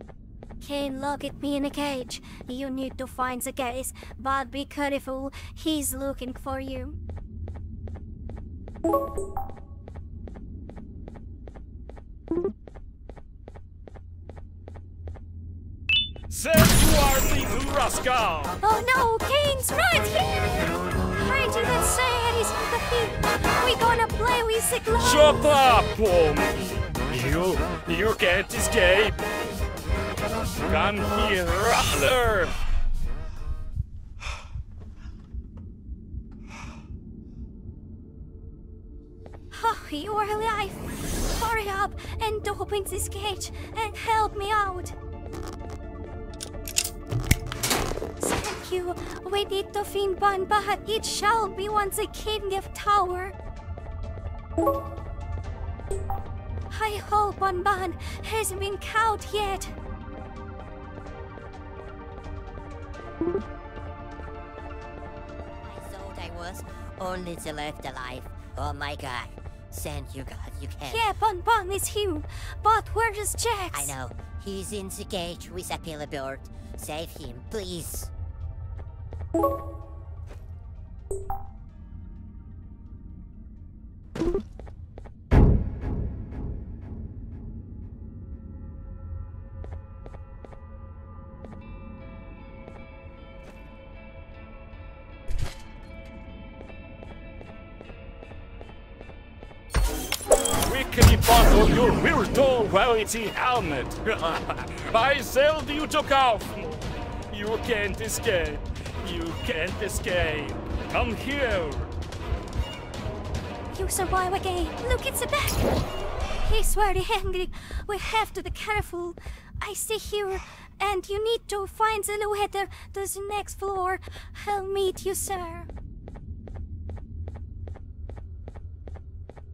Caine locked me in a cage. You need to find the case, but be careful. He's looking for you. Sensuality to rascal! Oh no, Caine's right here! I didn't say anything. We gonna play with the glove. Shut up, Pom! You, you can't escape! Come here, Rattler! Oh, you are alive. Hurry up and open this cage and help me out. You. We need to find Ban, but it shall be once the king of tower. I hope Ban Ban has been cowed yet. I thought I was only to left alive. Oh my god. Thank you, God, you can't. Yeah, Ban Ban is here. But where is Jax? I know. He's in the cage with a killer bird. Save him, please. Buckle your helmet! I said you took off! You can't escape! You can't escape! Come here! You survive again. Look, it's a back. He's very angry. We have to be careful. I stay here, and you need to find the elevator to the next floor. I'll meet you, sir.